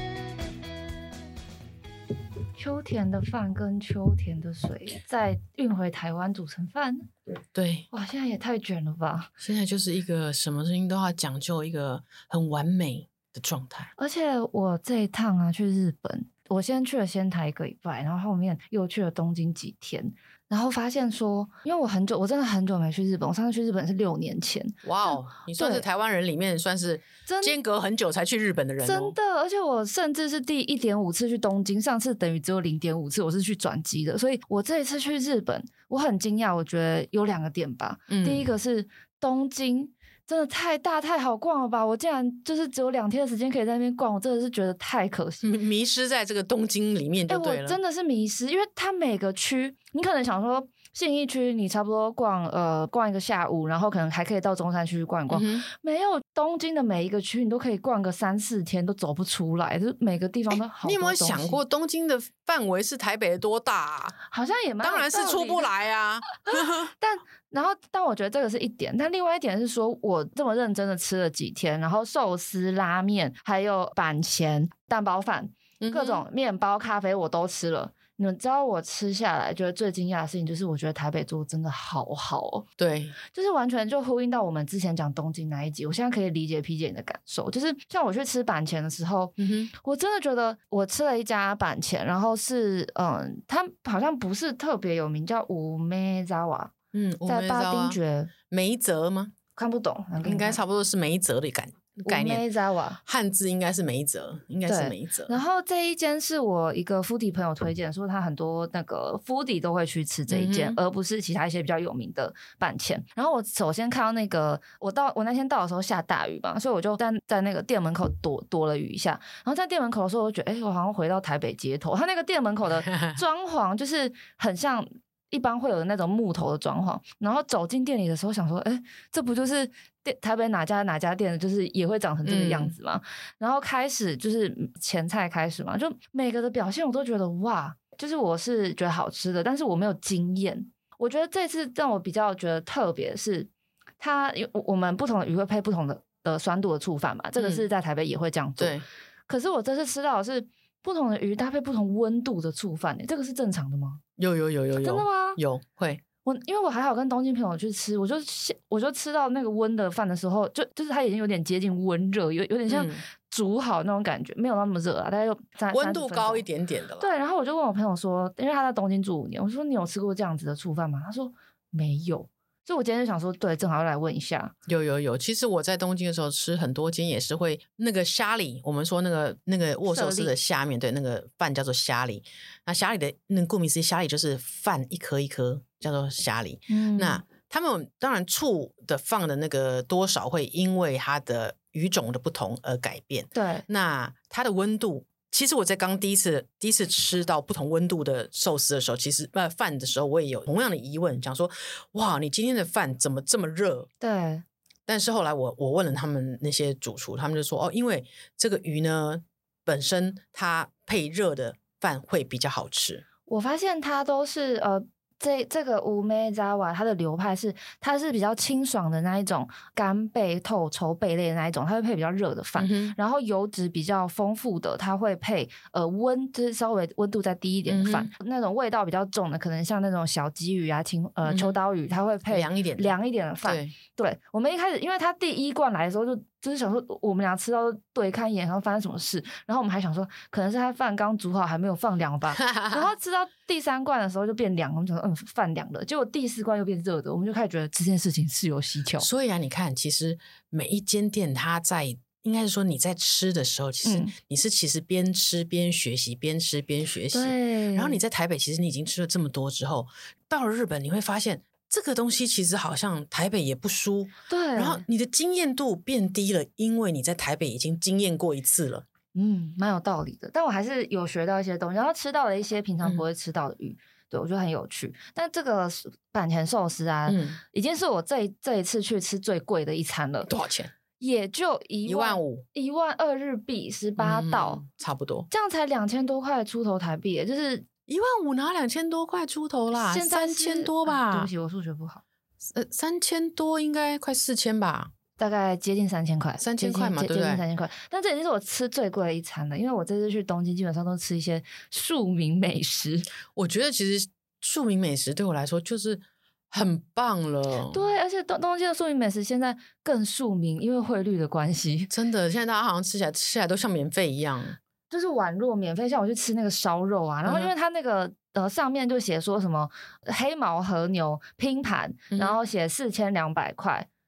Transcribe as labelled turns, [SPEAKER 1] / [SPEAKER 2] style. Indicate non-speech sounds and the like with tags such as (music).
[SPEAKER 1] 秋天的饭跟秋天的水再运回台湾煮成饭，
[SPEAKER 2] 对，
[SPEAKER 1] 哇，现在也太卷了吧！
[SPEAKER 2] 现在就是一个什么事情都要讲究一个很完美的状态。
[SPEAKER 1] 而且我这一趟啊去日本，我先去了仙台一个礼拜，然后后面又去了东京几天，然后发现说，因为我很久，我真的很久没去日本，我上次去日本是六年前，
[SPEAKER 2] 哇哦，你算是
[SPEAKER 1] 对
[SPEAKER 2] 台湾人里面算是
[SPEAKER 1] 真
[SPEAKER 2] 间隔很久才去日本的人、哦，
[SPEAKER 1] 真的，而且我甚至是第一点五次去东京，上次等于只有零点五次，我是去转机的，所以我这一次去日本，我很惊讶，我觉得有两个点吧。
[SPEAKER 2] 嗯
[SPEAKER 1] 第一个是东京。真的太大太好逛了吧！我竟然就是只有两天的时间可以在那边逛，我真的是觉得太可惜。
[SPEAKER 2] 迷迷失在这个东京里面
[SPEAKER 1] 哎、
[SPEAKER 2] 就对了。
[SPEAKER 1] 我真的是迷失，因为它每个区，你可能想说信义区你差不多逛呃逛一个下午，然后可能还可以到中山区去逛一逛，
[SPEAKER 2] 嗯哼
[SPEAKER 1] 没有东京的每一个区，你都可以逛个三四天，都走不出来，就是每个地方都好、
[SPEAKER 2] 哎你有没有想过，东京的范围是台北的多大、啊？
[SPEAKER 1] 好像也蛮有
[SPEAKER 2] 当然是出不
[SPEAKER 1] 道理的。
[SPEAKER 2] 来啊！
[SPEAKER 1] 但然后，但我觉得这个是一点，但另外一点是说，我这么认真的吃了几天，然后寿司、拉面，还有板前蛋包饭，
[SPEAKER 2] 嗯哼
[SPEAKER 1] 各种面包、咖啡我都吃了。你们知道我吃下来觉得最惊讶的事情，就是我觉得台北做真的好好哦，
[SPEAKER 2] 对，
[SPEAKER 1] 就是完全就呼应到我们之前讲东京那一集。我现在可以理解 P 姐你的感受，就是像我去吃板前的时候，
[SPEAKER 2] 嗯哼，
[SPEAKER 1] 我真的觉得我吃了一家板前，然后是嗯，它好像不是特别有名，叫五妹扎瓦，
[SPEAKER 2] 嗯，我
[SPEAKER 1] 在
[SPEAKER 2] 们
[SPEAKER 1] 巴丁
[SPEAKER 2] 知道啊
[SPEAKER 1] 爵，
[SPEAKER 2] 梅泽吗？
[SPEAKER 1] 看不懂，
[SPEAKER 2] 应该差不多是梅泽的感概
[SPEAKER 1] 五妹
[SPEAKER 2] 念。
[SPEAKER 1] 扎瓦。
[SPEAKER 2] 汉字应该是梅泽，应该
[SPEAKER 1] 对
[SPEAKER 2] 是梅泽。
[SPEAKER 1] 然后这一间是我一个 foodie 朋友推荐，说他很多那个 foodie 都会去吃这一间，
[SPEAKER 2] 嗯
[SPEAKER 1] 而不是其他一些比较有名的板前。然后我首先看到那个，我到我那天到的时候下大雨嘛，所以我就在在那个店门口躲躲了雨一下。然后在店门口的时候，我就觉得哎、诶我好像回到台北街头。他那个店门口
[SPEAKER 2] (laughs)
[SPEAKER 1] 的装潢就是很像。一般会有那种木头的装潢，然后走进店里的时候想说，哎、这不就是店台北哪家哪家店的，就是也会长成这个样
[SPEAKER 2] 嗯
[SPEAKER 1] 子吗？然后开始就是前菜开始嘛，就每个的表现我都觉得哇，就是我是觉得好吃的，但是我没有经验。我觉得这次让我比较觉得特别的是，它因为我我们不同的鱼会配不同的的酸度的醋饭嘛，这个
[SPEAKER 2] 嗯
[SPEAKER 1] 是在台北也会这样做。
[SPEAKER 2] 对，
[SPEAKER 1] 可是我这次吃到的是不同的鱼搭配不同温度的醋饭、欸，这个是正常的吗？
[SPEAKER 2] 有有有有有，
[SPEAKER 1] 真的吗？
[SPEAKER 2] 有会，
[SPEAKER 1] 我因为我还好跟东京朋友去吃，我就先我就吃到那个温的饭的时候，就就是它已经有点接近温热，有有点像
[SPEAKER 2] 嗯
[SPEAKER 1] 煮好那种感觉，没有那么热啊，大概就三
[SPEAKER 2] 温度高一。
[SPEAKER 1] 30分钟
[SPEAKER 2] 点点的啦。
[SPEAKER 1] 对，然后我就问我朋友说，因为他在东京住五年，我说你有吃过这样子的醋饭吗？他说没有，所以我今天就想说，对，正好要来问一下。
[SPEAKER 2] 有有有，其实我在东京的时候吃很多间也是会那个虾里，我们说那个那个握寿司的下面，对，那个饭叫做虾里。那虾里的那顾名思义，虾里就是饭一颗一颗叫做虾里。
[SPEAKER 1] 嗯
[SPEAKER 2] 那他们当然醋的放的那个多少会因为它的鱼种的不同而改变。
[SPEAKER 1] 对，
[SPEAKER 2] 那它的温度，其实我在刚第一次第一次吃到不同温度的寿司的时候，其实呃饭的时候我也有同样的疑问，想说哇，你今天的饭怎么这么热？
[SPEAKER 1] 对，
[SPEAKER 2] 但是后来我我问了他们那些主厨，他们就说哦，因为这个鱼呢本身它配热的饭会比较好吃。
[SPEAKER 1] 我发现它都是呃。这这个乌梅扎瓦，它的流派是它是比较清爽的那一种干贝、透稠贝类的那一种，它会配比较热的饭，
[SPEAKER 2] 哼，
[SPEAKER 1] 然后油脂比较丰富的，它会配呃温，就是稍微温度再低一
[SPEAKER 2] 嗯
[SPEAKER 1] 点的饭，那种味道比较重的，可能像那种小鲫鱼啊、青呃
[SPEAKER 2] 嗯哼
[SPEAKER 1] 秋刀鱼，它会配
[SPEAKER 2] 凉一点的
[SPEAKER 1] 凉一点的饭。
[SPEAKER 2] 对，
[SPEAKER 1] 对我们一开始，因为他第一罐来的时候就就是想说，我们俩吃到对看一眼，然后发生什么事，然后我们还想说，可能是他饭刚煮好还没有放凉吧。然
[SPEAKER 2] 啊
[SPEAKER 1] 后吃到第三罐的时候就变凉，我们想说嗯饭凉了，结果第四罐又变热的，我们就开始觉得这件事情是有蹊跷。
[SPEAKER 2] (laughs) 所以啊，你看，其实每一间店它在。应该是说你在吃的时候，其实
[SPEAKER 1] 嗯
[SPEAKER 2] 你是其实边吃边学习，边吃边学习。
[SPEAKER 1] 对，
[SPEAKER 2] 然后你在台北，其实你已经吃了这么多之后，到了日本，你会发现这个东西其实好像台北也不输，
[SPEAKER 1] 对，
[SPEAKER 2] 然后你的经验度变低了，因为你在台北已经经验过一次了。
[SPEAKER 1] 嗯，蛮有道理的。但我还是有学到一些东西，然后吃到了一些平常
[SPEAKER 2] 嗯
[SPEAKER 1] 不会吃到的鱼，对我觉得很有趣。但这个是板前寿司啊，
[SPEAKER 2] 嗯，
[SPEAKER 1] 已经是我这一这一次去吃最贵的一餐了。
[SPEAKER 2] 多少钱？
[SPEAKER 1] 也就一
[SPEAKER 2] 一万五
[SPEAKER 1] 一万二日币，十八道，
[SPEAKER 2] 嗯差不多。
[SPEAKER 1] 这样才两千多块出头台币耶，就是
[SPEAKER 2] 一万五哪两千多块出头啦？
[SPEAKER 1] 现在
[SPEAKER 2] 三千
[SPEAKER 1] 是
[SPEAKER 2] 多
[SPEAKER 1] 啊对
[SPEAKER 2] 吧
[SPEAKER 1] 不？起，我数学不好，
[SPEAKER 2] 呃，三千多应该快四千吧？
[SPEAKER 1] 大概接近三千块，
[SPEAKER 2] 3000
[SPEAKER 1] 接近
[SPEAKER 2] 块嘛
[SPEAKER 1] 接
[SPEAKER 2] 对不
[SPEAKER 1] 接近
[SPEAKER 2] 对
[SPEAKER 1] 三千块，但这已经是我吃最贵的一餐了，因为我这次去东京基本上都吃一些庶民美食。
[SPEAKER 2] 我觉得其实庶民美食对我来说就是很棒了。。
[SPEAKER 1] 对，而且东东京的庶民美食现在更庶民，因为汇率的关系， (laughs)
[SPEAKER 2] 真的，现在大家好像吃起来吃起来都像免费一样。
[SPEAKER 1] 就是宛若免费。像我去吃那个烧肉啊，
[SPEAKER 2] 嗯
[SPEAKER 1] 然后因为它那个、呃上面就写说什么黑毛和牛拼盘，然后写四千两百块